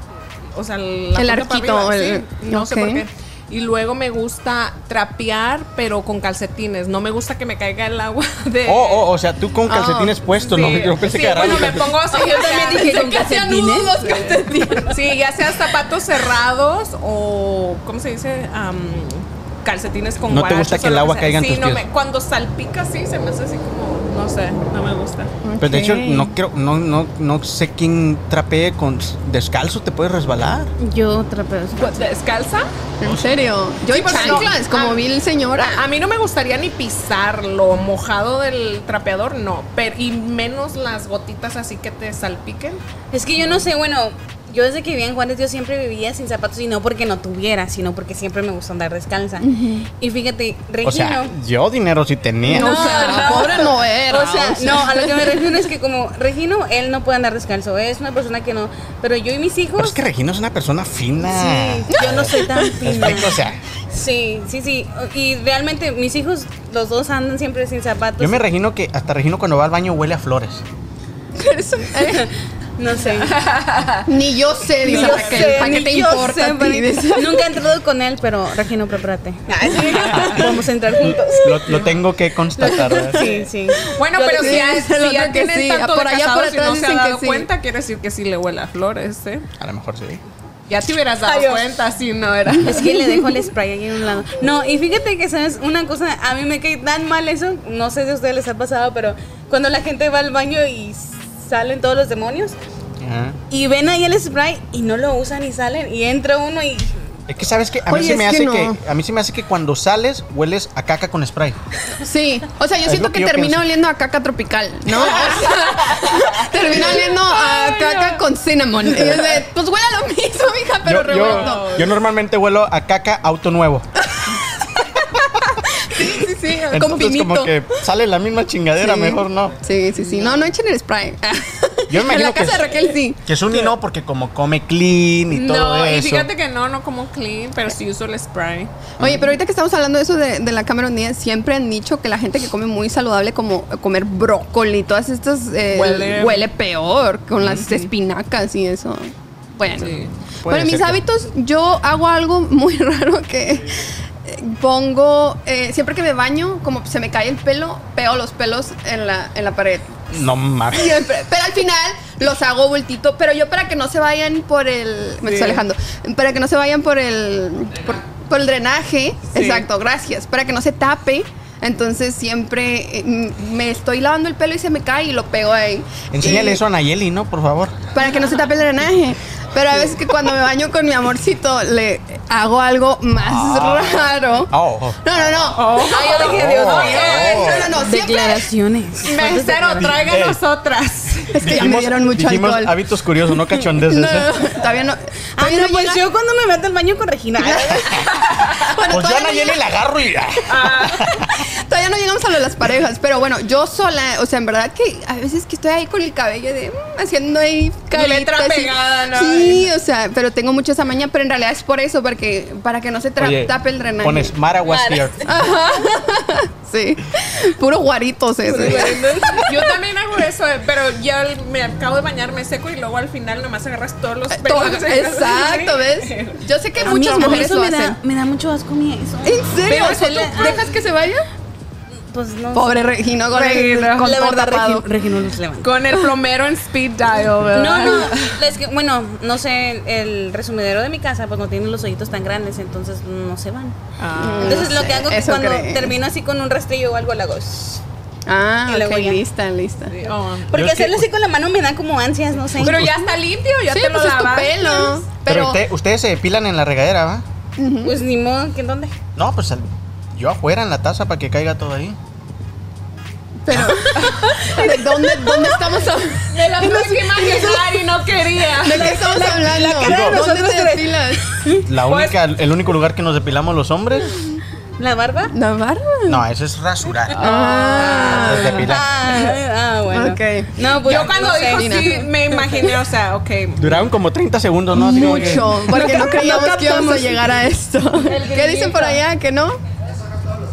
o sea la El punta para arquito, arriba, el- sí, no sé por ok. qué y luego me gusta trapear pero con calcetines no me gusta que me caiga el agua de Oh, oh, o sea, tú con calcetines puestos, ¿no? Ah, Sí, Yo pensé sí, que agarraba bueno, los me calcetines. pongo así, yo también dije, ¿con calcetines? Sí, ya sea zapatos cerrados o, ¿cómo se dice? Am, calcetines con No te gusta guarachos que o el lo agua sea. caiga en sí, tus no pies. me- cuando salpica, sí, se me hace así como, no sé, no me gusta. Pero de hecho, Ok. no, creo, no, no, no sé quién trapee con descalzo, te puedes resbalar. Yo trapeo. Pues, ¿Descalza? ¿En serio? Yo en porque chanclas, no- como ah, vi el señor. A, a mí no me gustaría ni pisarlo mojado del trapeador, no. Pero, y menos las gotitas así que te salpiquen. Es que yo no sé, bueno, yo desde que vivía en Juárez yo siempre vivía sin zapatos y no porque no tuviera, sino porque siempre me gusta andar descalza. Y fíjate, Regino. O sea, yo dinero sí tenía. No, o sea, pobre no era, O sea, o sea. no, a lo que me refiero es que como Regino, él no puede andar descalzo, es una persona que no, pero yo y mis Pero hijos, es que Regina es una persona fina. sí, yo no soy tan Me fina. explico, o sea, Sí, sí, sí, y realmente mis hijos, los dos andan siempre sin zapatos. yo me regino que hasta Regino cuando va al baño huele a flores. ah, no sé. Eh, Ni yo sé, Ni dice yo Raquel. sé, ¿Para qué ni te yo importa sé, a ti? pero- Dice. Nunca he entrado con él, pero Regino, prepárate. Vamos a entrar juntos. Lo, lo tengo que constatar. ¿verdad? Sí, sí. Bueno, Yo pero le- si ya, sí, si el ya otro que tienen sí, tanto por de allá por casados y atrás no se ha dicen que dado sí. cuenta, quiere decir que sí le huele a flores, ¿eh? A lo mejor sí. Ya te hubieras dado Adiós. cuenta si no era. Es que le dejo el spray ahí en un lado. No, y fíjate que, ¿sabes? Una cosa, a mí me cae tan mal eso, no sé si a ustedes les ha pasado, pero cuando la gente va al baño y salen todos los demonios Ajá. y ven ahí el spray y no lo usan y salen y entra uno y... Es que sabes que a mí Oye, se me es hace que que, no. a mí se me hace que cuando sales hueles a caca con spray. Sí, o sea, yo Es siento lo que, que yo termina pienso. oliendo a caca tropical, ¿no? ah, O sea, termina oliendo a caca con cinnamon. Y es de, pues huele a lo mismo, mija, pero yo, revuelto. yo, yo normalmente huelo a caca auto nuevo. Sí, sí, con Entonces pinito. como que sale la misma chingadera, Sí. mejor no. Sí, sí, sí. No, no echen el spray. Yo me en la imagino que, casa de Raquel sí. que Sunny no, porque como come clean y todo No, eso. y fíjate que no, no como clean, pero sí uso el spray. Oye, pero ahorita que estamos hablando de eso de, de la Cameron Díaz, siempre han dicho que la gente que come muy saludable, como comer brócoli y todas estas, eh, Huele. huele. peor con las espinacas y eso. Bueno, Sí. Puede bueno mis ser que- hábitos, yo hago algo muy raro que eh, pongo, eh, siempre que me baño, como se me cae el pelo, pego los pelos en la, en la pared. No mames. Siempre. Pero al final los hago bultito. Pero yo para que no se vayan por el. Me Sí. estoy alejando. Para que no se vayan por el. Por, por el drenaje. Sí. Exacto, gracias. Para que no se tape. Entonces siempre eh, mm, me estoy lavando el pelo y se me cae y lo pego ahí. Enséñale Y- eso a Nayeli, ¿no? Por favor. Para que no se tape el drenaje. Pero a veces que cuando me baño con mi amorcito le hago algo más raro. Oh, oh. No, no, no. Ay, yo dije, Dios Oh. mío. No, no, no. Siempre. Ah. Declaraciones. Mesero, tráiganos otras. Es que ya me dieron mucho Eh, dijimos alcohol. hábitos curiosos, no cachondes. No, ¿eh? no, no, todavía no. Ah, todavía no, no pues llega- yo cuando me meto al baño con Regina. Bueno, Pues yo todavía, a no Nayeli la agarro y... ah. llega- todavía no llegamos a lo de las parejas, pero bueno, yo sola, o sea, en verdad que a veces que estoy ahí con el cabello de mm, haciendo ahí caritas Letra y- pegada, ¿no? Sí, o sea, pero tengo mucha esa maña, pero en realidad es por eso, porque para que no se tra- Oye, tape el drenaje. Pones Mara was here. Sí. Puro guaritos ese. Yo también hago eso, eh, pero ya el- me acabo de bañar, me seco y luego al final nomás agarras todos los Todo- pelos. Eh, Exacto, ¿ves? Yo sé que A mí- muchas a mí mujeres eso lo me da, hacen. me da mucho asco a mí eso. ¿En serio? Pero O sea, se ¿tú le- dejas que se vaya? Pues no. Pobre Regino con, el- Regino. con la todo verdad, tapado. Regina, Regina los levanta. Con el plomero en speed dial, ¿verdad? No, no, es que, bueno, no sé, el resumidero de mi casa pues no tiene los ojitos tan grandes, entonces no se van. Ah. Entonces no lo sé, que hago es que eso cuando crees. termino así con un rastrillo o algo, la hago. Ah, Y luego ok, ya. lista, lista. Oh. Porque Yo es que- hacerlo así con la mano me da como ansias, no sé. Pero ya está limpio, ya pues sí, te lo pues es tu lavaste. pelo. Pero Pero, usted- ustedes se depilan en la regadera, ¿va? Pues ni modo, ¿que en dónde? No, pues al- yo afuera en la taza para que caiga todo ahí. pero, ¿de dónde, dónde estamos hablando? De la última que Mari no quería. ¿De qué estamos hablando? cara de ¿Dónde te depilas? La Pues- única, el único lugar que nos depilamos los hombres. ¿La barba? ¿La barba? No, eso es rasurar. Ah. Es depilar. Ah, ah, bueno. Ok. No, pues Yo cuando no sé. dijo Nina. sí, me imaginé, o sea, ok. Duraron como 30 segundos, ¿no? Así como que- Mucho, porque no creíamos que íbamos a llegar a esto. ¿Qué dicen por allá? ¿Que no?